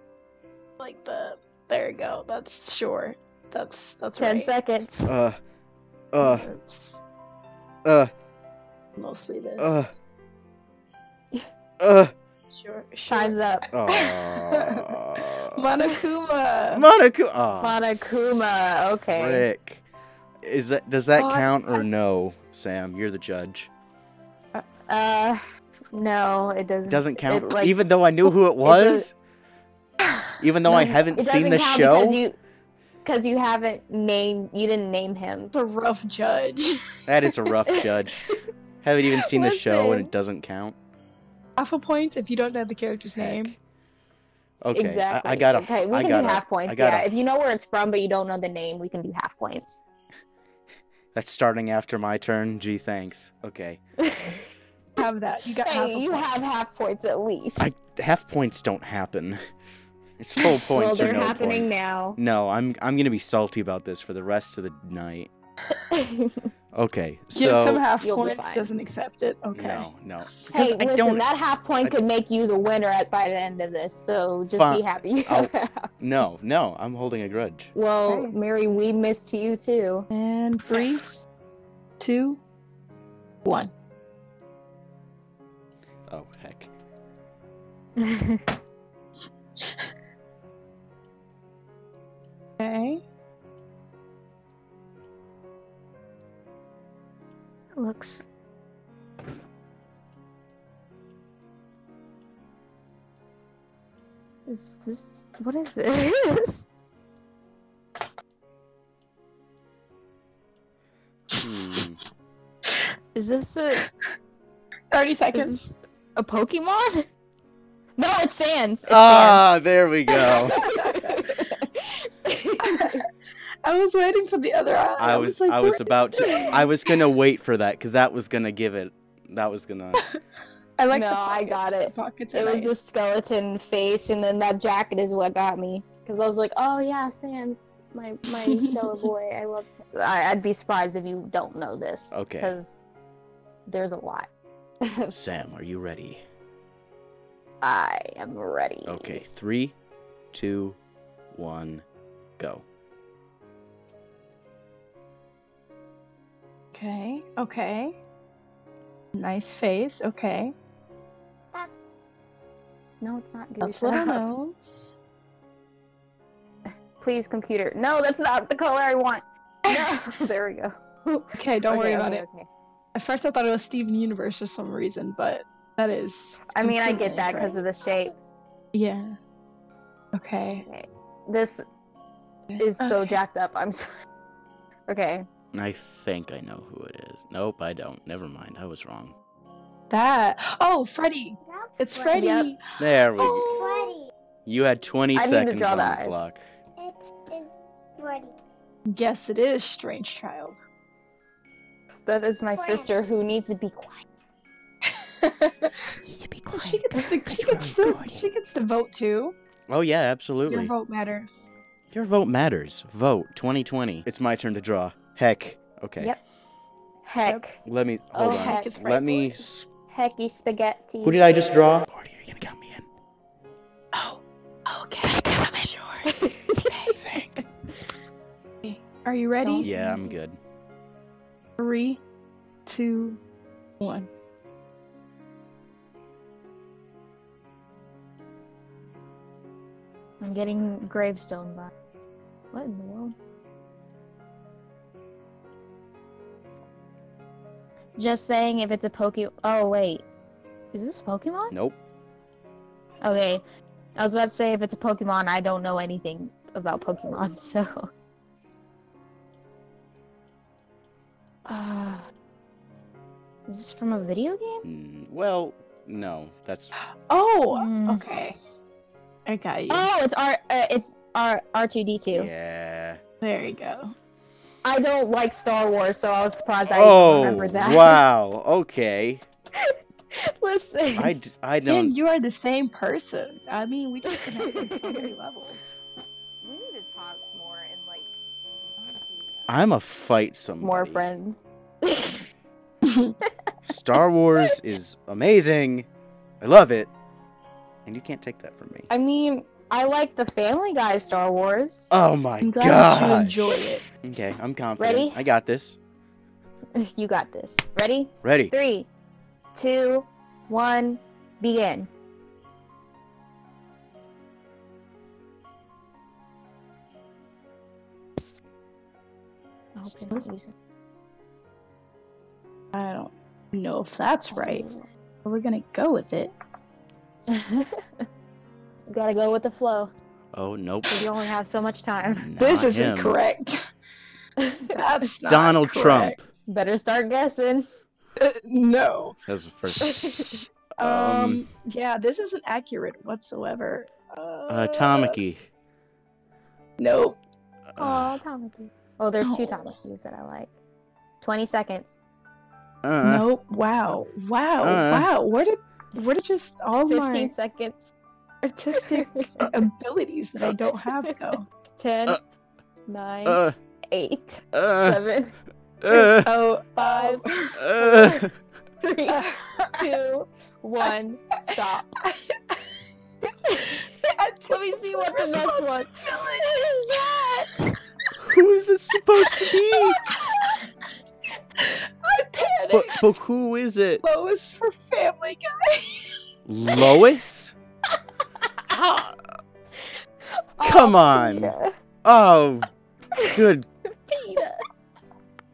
like the. There you go. That's sure. That's that's Ten right. seconds. Uh. Uh. That's Uh. mostly this. Ugh. Uh. Sure. sure. Time's up. Aw. Monokuma. Monaco. Aw. Monokuma. Okay. Rick. Is that does that Oh, count or I- no, Sam? You're the judge. Uh, no, it doesn't. Doesn't count, like- even though I knew who it was. even though I haven't it seen doesn't the count show. because you, because you haven't named. You didn't name him. It's a rough judge. That is a rough judge. haven't even seen the show and it doesn't count. Half a point if you don't know the character's Heck. name. Okay, I- exactly. I, got a. Okay, we I can got do a- half points. Yeah, a- if you know where it's from but you don't know the name, we can do half points. That's starting after my turn. Gee, thanks. Okay. Have that. You got half Hey, a you point. have half points at least. I half points don't happen. It's full points well, they're no happening points. now. No, I'm I'm gonna be salty about this for the rest of the night. Okay, Give some so half You'll be points. Doesn't accept it. Okay. no, no. Because hey, I listen, don't. that half point I- could make you the winner at by the end of this. So just Fine. be happy. I'll- No, no, I'm holding a grudge. well, Okay. Mary, we missed you too. And three, two, one. Oh heck. Okay. Looks. Is this what is this? Hmm. Is this a Thirty is seconds. this a Pokemon? No, it's Sans. It's Ah, there we go. Sans. I was waiting for the other eye. I was like, I was where about to. I was gonna wait for that because that was gonna give it. That was gonna. I like No, the I got it. pockets It are was nice. the skeleton face, and then that jacket is what got me. Because I was like, oh yeah, Sans, my my Stella boy. I love. I, I'd be surprised if you don't know this. Okay. Because there's a lot. Sam, are you ready? I am ready. Okay, three, two, one, go. Okay. Okay. Nice face. Okay. No, it's not good. That's little nose. Please, computer. No, that's not the color I want. No. there we go. Okay, don't worry Okay, about okay, it. okay. At first, I thought it was Steven Universe for some reason, but that is. I mean, I get that because incorrect. of the shapes. Yeah. Okay. This is so jacked up. I'm sorry. Okay. I think I know who it is. Nope, I don't. Never mind. I was wrong. That. Oh, Freddy. It's Freddy. Yep. There we oh. go. Oh, You had 20 I need to seconds draw on the the eyes. clock. It is ready. yes, it is Strange Child. That is my sister who needs to be quiet. You be she gets to. She gets to. She gets to vote too. Oh yeah, absolutely. Your vote matters. Your vote matters. Vote 2020. It's my turn to draw. Heck. Okay. Yep. Heck. Let me Oh, hold on. heck. It's Let me. Hecky spaghetti. Who did I just draw? Lordy, are you gonna count me in? Oh. oh okay. I'm sure. Thank. Are you ready? Don't- Yeah, I'm good. Three, two, one. I'm getting gravestone by. What in the world? Just saying if it's a Poke. Oh, wait. Is this Pokemon? Nope. Okay. I was about to say if it's a Pokemon, I don't know anything about Pokemon, so. Uh, is this from a video game? Mm, well, no. That's Oh. Mm. Okay. I got you. Oh, it's R. Uh, it's R. R two D two. yeah. There you go. I don't like Star Wars, so I was surprised I Oh, even remembered that. wow. Okay. Listen. I, d- I And don't. you are the same person. I mean, we just connect on so many levels. We need to talk more and like I'm a fight somebody. more friends. Star Wars is amazing. I love it. And you can't take that from me. I mean, I like the Family Guy Star Wars. Oh my I'm glad you enjoy it. Okay, I'm confident. Ready? I got this. You got this. Ready? Ready. Three, two, one, begin. I hope you're not using. I don't know if that's right, but we're gonna go with it. you gotta go with the flow. Oh nope. You only have so much time. this isn't him. correct. That's not Donald correct. Better start guessing. Uh, no. That was the first. Um, Um, Yeah, this isn't accurate whatsoever. Uh, Uh, Tamaki. Nope. Oh, Tamaki. Oh, there's two Oh. Tamakis that I like. 20 seconds. Uh, Nope. Wow. Wow. Uh. wow. Where did where did just all 15 my fifteen seconds. Artistic abilities that I don't have go? 10, Uh. 9, uh, 8, uh, 7, uh, Oh, Five. uh. 3, 2, 1. Stop. Let me see what the next one. Is that? Who is this supposed to be? I panicked. But, but who is it? Lois for Family Guy. Lois? Come Oh, on. Peter. Oh, good. Peter.